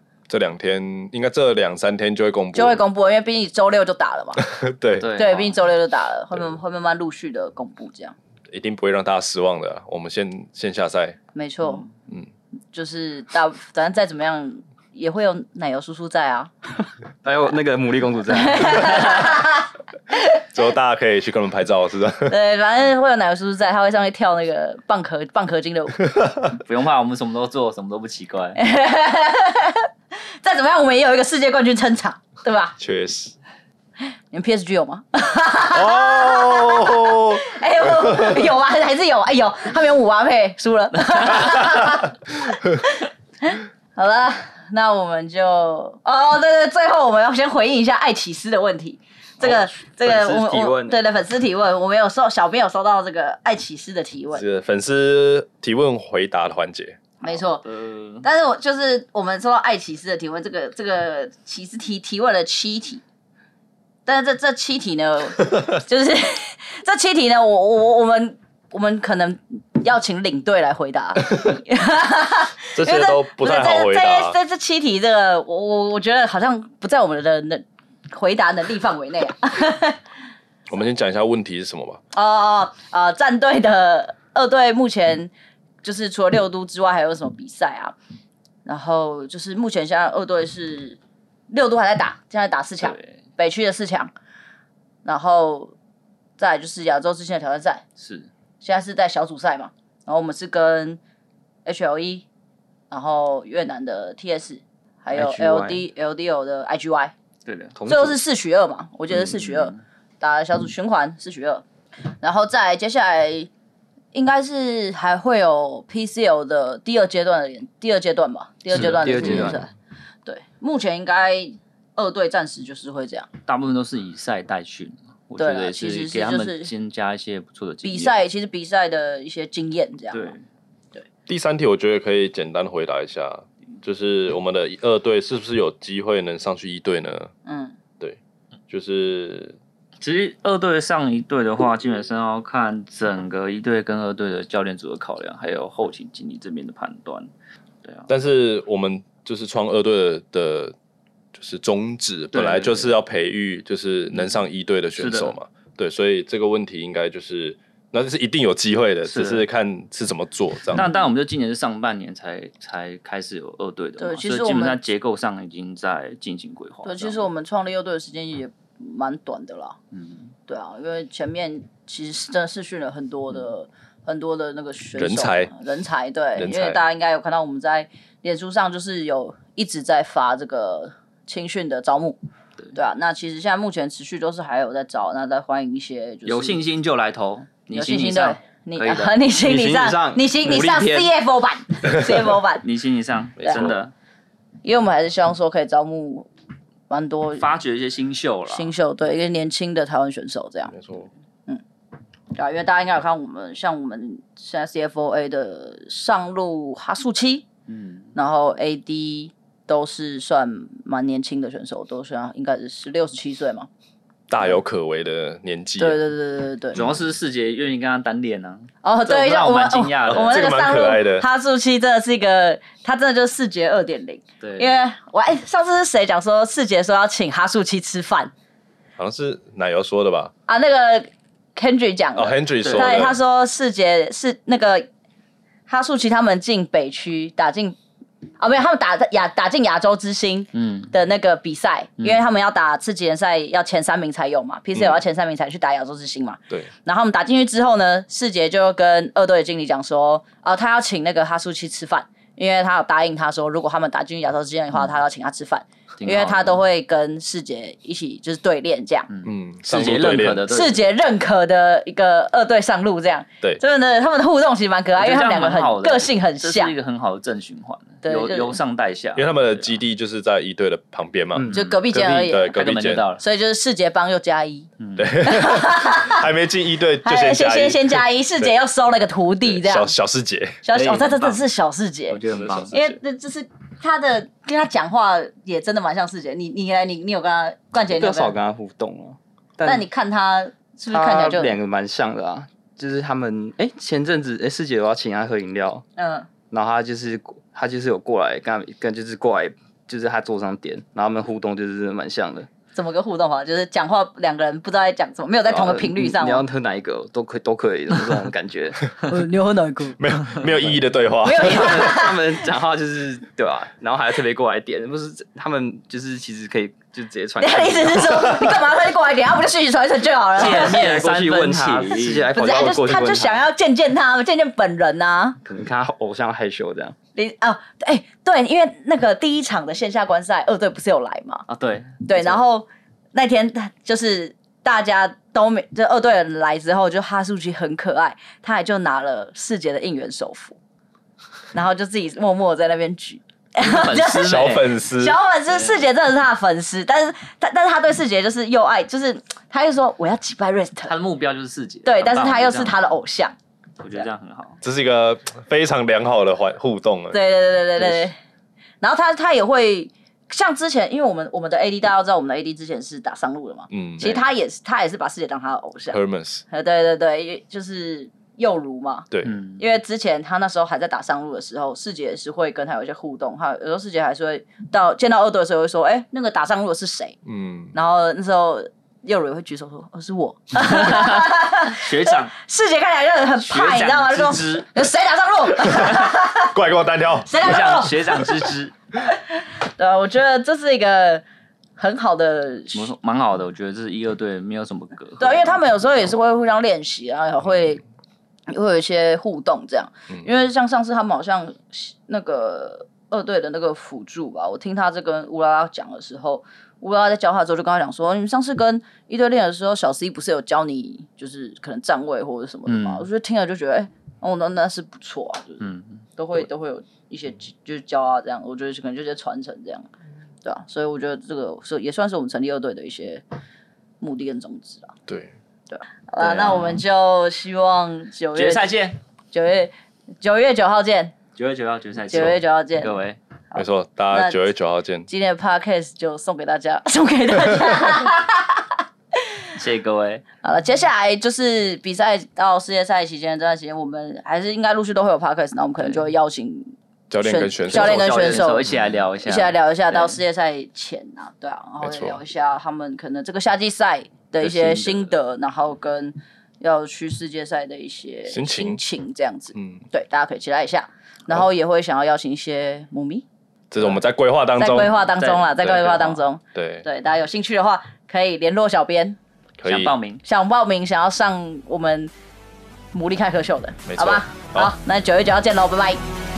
这两天应该这两三天就会公布，就会公布，因为毕竟周六就打了嘛， 对，对对，好毕竟周六就打了，会慢会慢慢陆续的公布这样，一定不会让大家失望的啊。我们线线下赛，没错，嗯就是大反正再怎么样也会有奶油叔叔在啊，还有那个牡蛎 公主在，之后大家可以去跟我们拍照，是 不是？对，反正会有奶油叔叔在，他会上去跳那个蚌壳蚌壳精的舞。不用怕，我们什么都做，什么都不奇怪。哎再怎么样，我们也有一个世界冠军撑场，对吧？确 实。你们 PSG 有吗？ 哦，哎、 我有啊，还是有啊，哎有，他们有五八配输了。 好了，那我们就哦，对对，最后我们要先回应一下爱奇斯的问题。这个、哦这个粉丝我们提我问对对粉丝提问，我们有收小编有收到这个爱奇斯的提问，是粉丝提问回答的环节，没错。呃，但是我就是我们收到爱奇斯的提问，这个这个骑士提提问了七题，但是这这七题 呢，就是这七题呢，我我我们我们可能要请领队来回答，这因为些都不太好回这这答。这这七题，这个我我我觉得好像不在我们的能回答能力范围内啊。我们先讲一下问题是什么吧。哦哦呃，战队的二队目前就是除了六都之外，还有什么比赛啊？然后就是目前现在二队是六都还在打，现在打四强，对，北区的四强，然后再来就是亚洲之星的挑战赛，是现在是在小组赛嘛，然后我们是跟 H L E，然后越南的 T S，还有 L D IGY L D O 的 I G Y，对的。同最后组是四取二嘛，我觉得四取二、打小组循环四取二，然后再来接下来应该是还会有 PCL 的第二阶段的联，第二阶段吧，第二阶段的第二复阶赛段，对，目前应该二队暂时就是会这样，大部分都是以赛代训，我觉对啊得也其实是是给他就是们增加一些不错的经比验。赛其实比赛的一些经验这样，啊对，第三题，我觉得可以简单回答一下，就是我们的二队是不是有机会能上去一队呢？嗯，就是其实二队上一队的话，基本上要看整个一队跟二队的教练组的考量，还有后勤经理这边的判断。对啊，但是我们就是创二队的的，就是宗旨对本来就是要培育就是能上一队的选手嘛。对，所以这个问题应该就是，那是一定有机会的，是只是看是怎么做这那样。但我们就今年是上半年才才开始有二队的嘛，对其实所以基我本们上结构上已经在进行规划。对，这样其实我们创立六队的时间也蛮短的啦。嗯，对啊，因为前面其实真的试训了很多嗯的、很多的那个选手人才嘛人才对，人因为才大家应该有看到我们在脸书上就是有一直在发这个青训的招募，对对啊，那其实现在目前持续都是还有在招，那再欢迎一些就是有信心就来投，你有信你心上的，。你可以的 你行你行你上上，你行你努力上篇 CFO 版 CFO 版，你行你上，啊真的因为我们还是希望说可以招募蛮多发掘一些新秀了。新秀，对一个年轻的台湾选手这样。没错，对啊，因为大家应该有看我们，像我们现在 CFOA 的上路哈树七，嗯，然后 AD 都是算蛮年轻的选手，都是啊应该是六十七岁嘛。大有可为的年纪，对对对对对主对。要是世杰愿意跟他单啊练呢、哦，对，这像我我蛮们惊讶的我们那这个蛮上可爱路的哈树七真的是一个，他真的就是视觉二点零。对，因为我哎、上次是谁讲说世杰说要请哈树七吃饭好像是奶油说的吧？啊？那个 Kendry 讲的，哦，Henry 说对，他的，说世杰是那个哈树奇他们进北区打进啊，没有，他们打亚打进亚洲之星嗯，的那个比赛，嗯因为他们要打次级联赛要前三名才有嘛，PCL 要前三名才去打亚洲之星嘛。对，然后我们打进去之后呢，世杰就跟二队的经理讲说，呃，他要请那个哈树奇吃饭。因为他有答应他说，如果他们打进去亚洲之星的嗯话，他要请他吃饭，挺因好为的他都会跟世杰一起就是对练这样。嗯，世上杰路认对可练的，对世杰认可的一个二队上路这样。对真的他们的互动其实蛮可啊爱，因为他们两个我觉得这样蛮好很的个性很这像是一，个很好的正循环，对由就是由上带下，因为他们的基地就是在一队的旁边嘛，嗯就隔壁隔壁间而已。对开隔个壁门就间，到了。所以就是世杰帮又加一，还没进一队就哎先先加先一，先加一，世杰又收了个徒弟这小样。小师姐，小可以小，这很这棒这是小世杰我，觉得很棒是，因为这这是他的跟他讲话也真的蛮像世杰。你你来你你有跟他冠杰，你比较有少跟跟他？他互动啊。但你看他是不是看起来就他两个蛮像的啊，就是他们哎、前阵子哎、师姐我要请他喝饮料，嗯然后他就是他就是有过来跟他跟就是过来就是他桌上点，然后他们互动就是蛮像的，怎么个互动法？就是讲话两个人不知道在讲什么，没有在同个频率上呃你你要吗。喝哪一个都可以都可以的这种感 觉， 呃你要喝哪一个？没有没有意义的对话没，有，他们讲话就是对吧、然后还特别过来点，不是他们就是其实可以就直接传啊你给的意思是 说，你干嘛快点过来点？要不就讯息传一传就好了。见面过三去分问他，起直接来不跑是，到他我就过去他问就想要见见他们，见见本人呐、可能看他偶像害羞 这样，你哦，哎、对，因为那个第一场的线下观赛，二队不是有来嘛？啊， 对对，然后那天他就是大家都没，这二队人来之后，就哈树奇很可爱，他还就拿了世杰的应援手幅，然后就自己默默在那边 举。粉丝呢 小粉丝小粉丝世杰真的是他的粉丝，但是他但是他对世杰就是又爱，就是他就说我要击败 Rest，他的目标就是世界，对，很棒但是他又是他的，偶像，我觉得这样我觉得这样很好。这是一个非常良好的环互动啊。对对对对对对。然后他他也会像之前，因为我们我们的 AD 大家都知道，我们的 AD 之前是打上路的嘛，嗯其实他也是他也是把师姐当他的偶像， ，Hermes，呃对对对，因为就是幼如嘛。对，嗯，因为之前他那时候还在打上路的时候，师姐也是会跟他有一些互动，哈，有时候师姐还是会到见到二队的时候会说，哎、那个打上路的是谁？嗯，然后那时候幼如也会举手说，哦，是我。学长师姐看起来就很学怕，你知道吗？就长说哎之之，谁打上路？过来跟我 单挑，谁打学上长路？学长之之，对啊，我觉得这是一个很好的怎么说蛮好的，我觉得这是一二队没有什么隔阂，对啊，因为他们有时候也是会互相练习啊，嗯也会会有一些互动这样。因为像上次他们好像那个二队的那个辅助吧，我听他这跟乌拉拉讲的时候，乌拉拉在教他的时候就跟他讲说，你们上次跟一队练的时候，小 C 不是有教你就是可能站位或者什么的嘛？嗯我觉得听了就觉得，哎、哦，那那是不错啊，就是嗯，都会都会有一些就是教啊这样，我觉得可能就在传承这样，对啊，所以我觉得这个是也算是我们成立二队的一些目的跟宗旨啊。对，好了，对啊那我们就希望九决月赛见，九月九月九号见，九月九号决赛见，九月九号见。各位，没错，大家那九月九号见，今天的 podcast 就送给大家， 送给大 家。谢谢各位，好了，接下来就是比赛到世界赛期间这段时间，我们还是应该陆续都会有 podcast，那我们可能就会邀请教练跟选选手，教练跟选手一起来聊一下，一起来聊一下对到世界赛前啊，对啊，然后没也错聊一下他们可能这个夏季赛的一些的心心得，然后跟要去世界赛的一些心情情这样子。嗯，对，大家可以期待一下。然后也会想要邀请一些母迷，这是我们在规划当在中，规划当中啦，在在规划当中，对，对大家有兴趣的话，可以联络小编，可以想报名，想报名想要上我们牡蛎开壳秀的没，错好吧？好好，那九月九号见喽，拜拜。